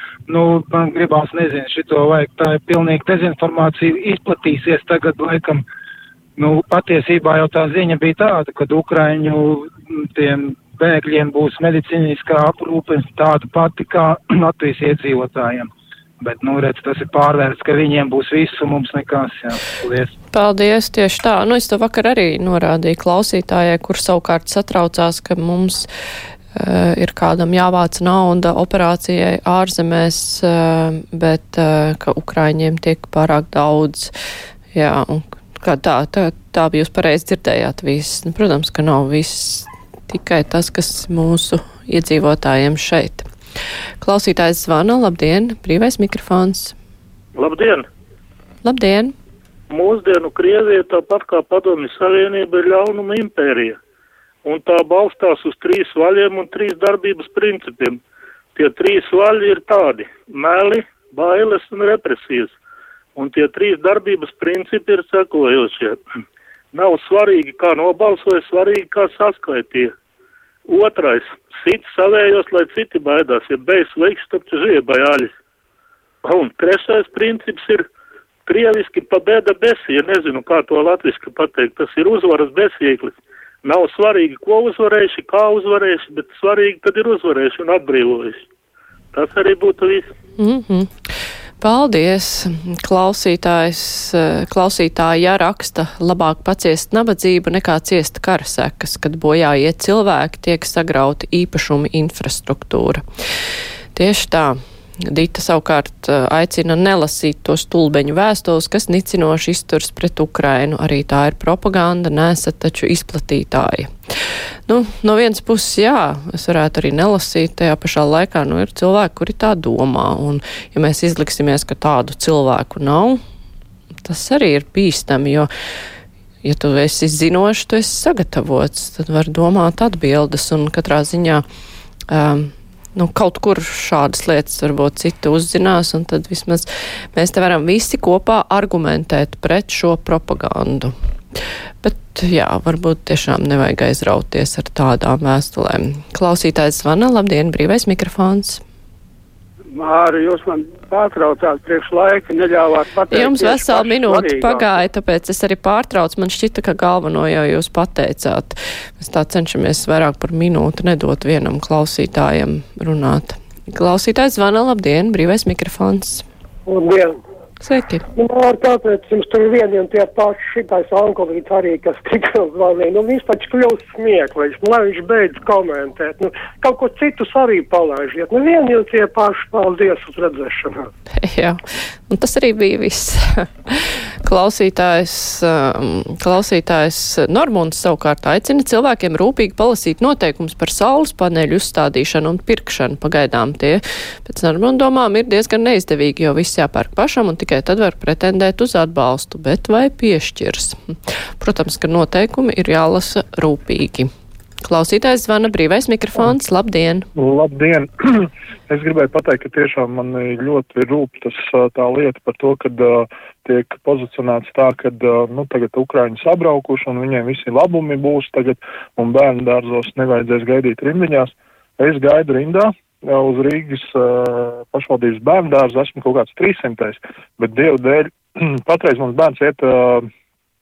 Nu, man gribās, nezinu, šito vajag, tā ir pilnīgi dezinformācija izplatīsies tagad laikam. Nu, patiesībā jau tā ziņa bija tāda, ka Ukraiņu tiem bēgļiem būs medicīniskā aprūpe tāda pati kā Latvijas iedzīvotājiem. Bet, nu, redz, tas ir pārvērts, ka viņiem būs viss un mums nekas. Jā, paldies. Paldies, tieši tā. Nu, es to vakar arī norādīju klausītājai, kur savukārt satraucās, ka mums uh, ir kādam jāvāc nauda operācijai ārzemēs, uh, bet uh, ka Ukraiņiem tiek pārāk daudz. Jā, un kā tā, tā, tā jūs pareizi dzirdējāt viss. Nu, protams, ka nav viss tikai tas, kas mūsu iedzīvotājiem šeit. Klausītājs zvana, labdien, brīvais mikrofons. Labdien! Labdien! Mūsdienu Krievija, tāpat kā Padomju Savienība, ir ļaunuma impērija, un tā balstās uz trīs vaļiem un trīs darbības principiem. Tie trīs vaļi ir tādi - meli, bailes un represijas, un tie trīs darbības principi ir sekojošie. Nav svarīgi, kā nobalsoja, svarīgi, kā saskaitīja. Otrais - sit savējos, lai citi baidās, ja beigas veiks, tad žiebajāļi. Un trešais princips ir krieviski pabēda besija, nezinu, kā to latviski pateikt, tas ir uzvaras besīklis. Nav svarīgi, ko uzvarējuši, kā uzvarējuši, bet svarīgi, kad ir uzvarējuši un atbrīvojuši. Tas arī būtu viss. Mm -hmm. Paldies! Klausītājs, eh, klausītāja raksta, labāk paciest nabadzību nekā ciest karasekas, kad bojā iet cilvēki, tiek sagrauti īpašumi infrastruktūra. Tieši tā. Dita savukārt eh, aicina nelasīt to stulbeņu vēstules, kas nicinoši izturs pret Ukrainu. Arī tā ir propaganda, nesat taču izplatītāji. Nu, no vienas puses, jā, es varētu arī nelasīt, tajā pašā laikā, nu, ir cilvēki, kuri tā domā, un ja mēs izliksimies, ka tādu cilvēku nav, tas arī ir bīstami, jo, ja tu esi zinošs, tu esi sagatavots, tad var domāt atbildes, un katrā ziņā, um, nu, kaut kur šādas lietas varbūt citi uzzinās, un tad vismaz mēs te varam visi kopā argumentēt pret šo propagandu. Bet, jā, varbūt tiešām nevajag aizrauties ar tādām vēstulēm. Klausītājs zvana, labdien, brīvais mikrofons. Māri, jūs man pārtraucāt priekš laika, neļāvāt pateikt. Jums vesela minūte pagāja, tāpēc es arī pārtraucu. Man šķita, ka galveno jau jūs pateicāt. Mēs tā cenšamies vairāk par minūti nedot vienam klausītājam runāt. Klausītājs zvana, labdien, brīvais mikrofons. Labdien! Sveiki! Nu, ar kāpēc jums tur vieni un tie paši šitais alkoholīts arī, kas tikko zvanīja, nu viņš taču kļūst smieklīgs, nu lai viņš beidz komentēt, nu kaut ko citus arī palaižiet, nu vieni un tie paši, paldies uz redzēšanu. Jā, un tas arī bija viss. Klausītājs, um, klausītājs Normunds savukārt aicina cilvēkiem rūpīgi palasīt noteikums par saules paneļu uzstādīšanu un pirkšanu. Pagaidām tie pēc Normunda domām ir diezgan neizdevīgi, jo viss jāpērk pašam un tikai tikai tad var pretendēt uz atbalstu, bet vai piešķirs? Protams, ka noteikumi ir jālasa rūpīgi. Klausītājs zvana brīvais mikrofons. Labdien! Labdien! Es gribēju pateikt, ka tiešām man ļoti rūp tas tā lieta par to, ka uh, tiek pozicionēts tā, ka uh, nu, tagad Ukraiņi sabraukuši un viņiem visi labumi būs tagad un bērnu dārzos nevajadzēs gaidīt rindiņās. Es gaidu rindā, uz Rīgas uh, pašvaldības bērnu dārzu esmu kaut kāds 300, bet Dievu dēļ patreiz mums bērns iet uh,